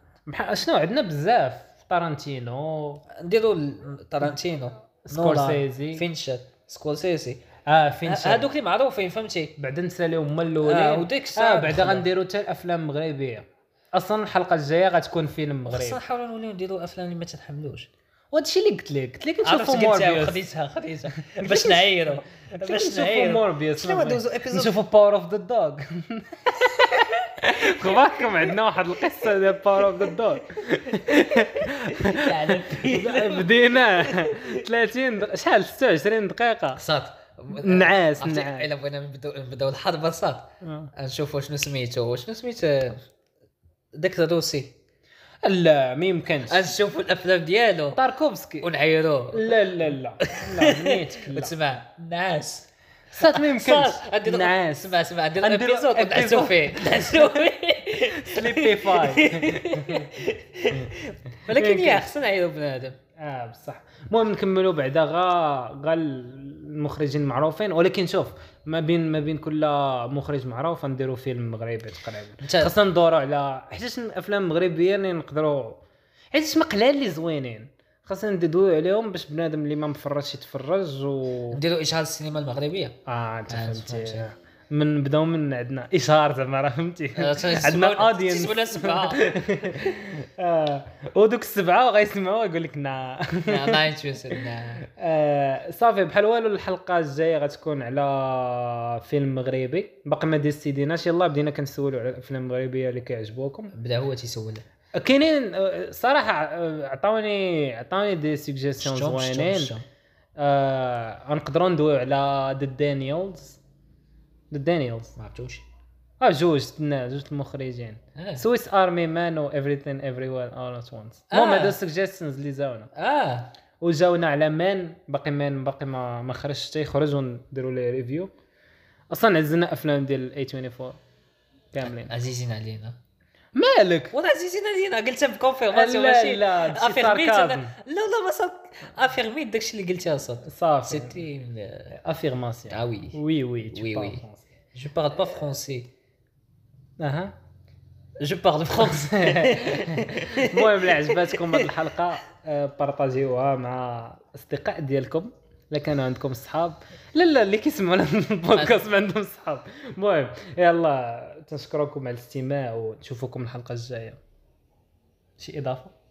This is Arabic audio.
بحال- شنو عندنا بزاف طارنتينو نديرو ال- تارانتينو سكورسيزي. نولان، فينشر سكورسيزي اه فين ه- هادوك اللي معروفين فهمتي بعدا نساليو هما الاولين آه، وديك الساعة آه بعدا دخلوا. غنديروا حتى الافلام مغربيه اصلا الحلقه الجايه غتكون فيلم خصنا مغربي نحاولوا نوليو نديرو افلام اللي ما تتحملوش وهادشي اللي قلت لك قلت لك عرفت نشوفوا قلتها موربيوس خديتها خديتها باش نعيرو قلت لك باش نشوفوا نعيرو موربيوس شنو ندوزو episode؟ نشوفوا باور اوف ذا دوغ خباركم عندنا واحد القصه ديال باور اوف ذا دوغ يعني بدينا 30 دق- شحال 26 دقيقه صات نعاس، عرفتي، نعاس. الا بغينا نبداو نبداو الحرب صات آه. نشوفوا شنو سميتو شنو سميت آه، داك الروسي لا ما يمكنش نشوفوا الافلام ديالو طيب. تاركوفسكي ونعيروه لا لا لا لا منيتك لا وتسمع نعاس صات ما يمكنش صار، عندنا- نعاس اسمع اسمع عندنا نديرو ابيزود ونعسو episode. فيه نعسو فيه سليبي فاي ولكن يا يمكن. خصنا نعيرو بنادم اه بصح المهم نكملوا بعدا غا غا المخرجين المعروفين ولكن شوف ما بين ما بين كل مخرج معروف نديروا فيلم مغربي انت- تقريبا خاصنا ندوروا على حيت الافلام المغربيه اللي نقدروا حيت ما قلال اللي زوينين خاصنا ندوي عليهم باش بنادم اللي ما مفرجش يتفرج و نديرو اشهار السينما المغربيه اه انت آه، فهمتي فهمت. من بداو من عندنا اشهار زعما راه فهمتي عندنا اودينس ولا سبعه آه ودوك السبعه غيسمعوا يقول لك نا لا، ما انتريستد لا. آه صافي بحال والو الحلقه الجايه غتكون على فيلم مغربي باقي ما ديسيديناش يلا بدينا كنسولوا على الافلام المغربيه اللي كيعجبوكم بدا هو تيسول كاينين آه، صراحه آه، عطاوني عطاوني دي سوجيسيون شتوم، شتوم، زوينين شتوم. آه نقدروا ندويو على ذا دانيالز ذا دانيالز ما عرفتوش اه جوج تنا جوج المخرجين آه. سويس ارمي مان و everything everywhere all at once المهم آه. هادو السجيستشنز اللي زاونا اه وجاونا على مان باقي مان باقي ما ما خرجش حتى يخرج ونديروا ليه ريفيو اصلا عزلنا افلام ديال اي 24 كاملين عزيزين علينا مالك والله عزيزين علينا قلتها بكونفيرماسيون لا ماشي لا هادشي افيرميت ساركازم أنا- لا لا ما صدق افيرميت داكشي اللي قلتيها صدق صافي سيتي افيرماسيون اه وي وي وي tu Oui, parles oui. français. جو بارل با فرونسي اها جو بارل فرونسي المهم الا عجبتكم هذه الحلقه آه، بارطاجيوها مع الاصدقاء ديالكم الا كانوا عندكم صحاب لا لا اللي كيسمعوا لنا البودكاست ما عندهم صحاب المهم يلا تنشكركم على الاستماع ونشوفكم الحلقه الجايه شي اضافه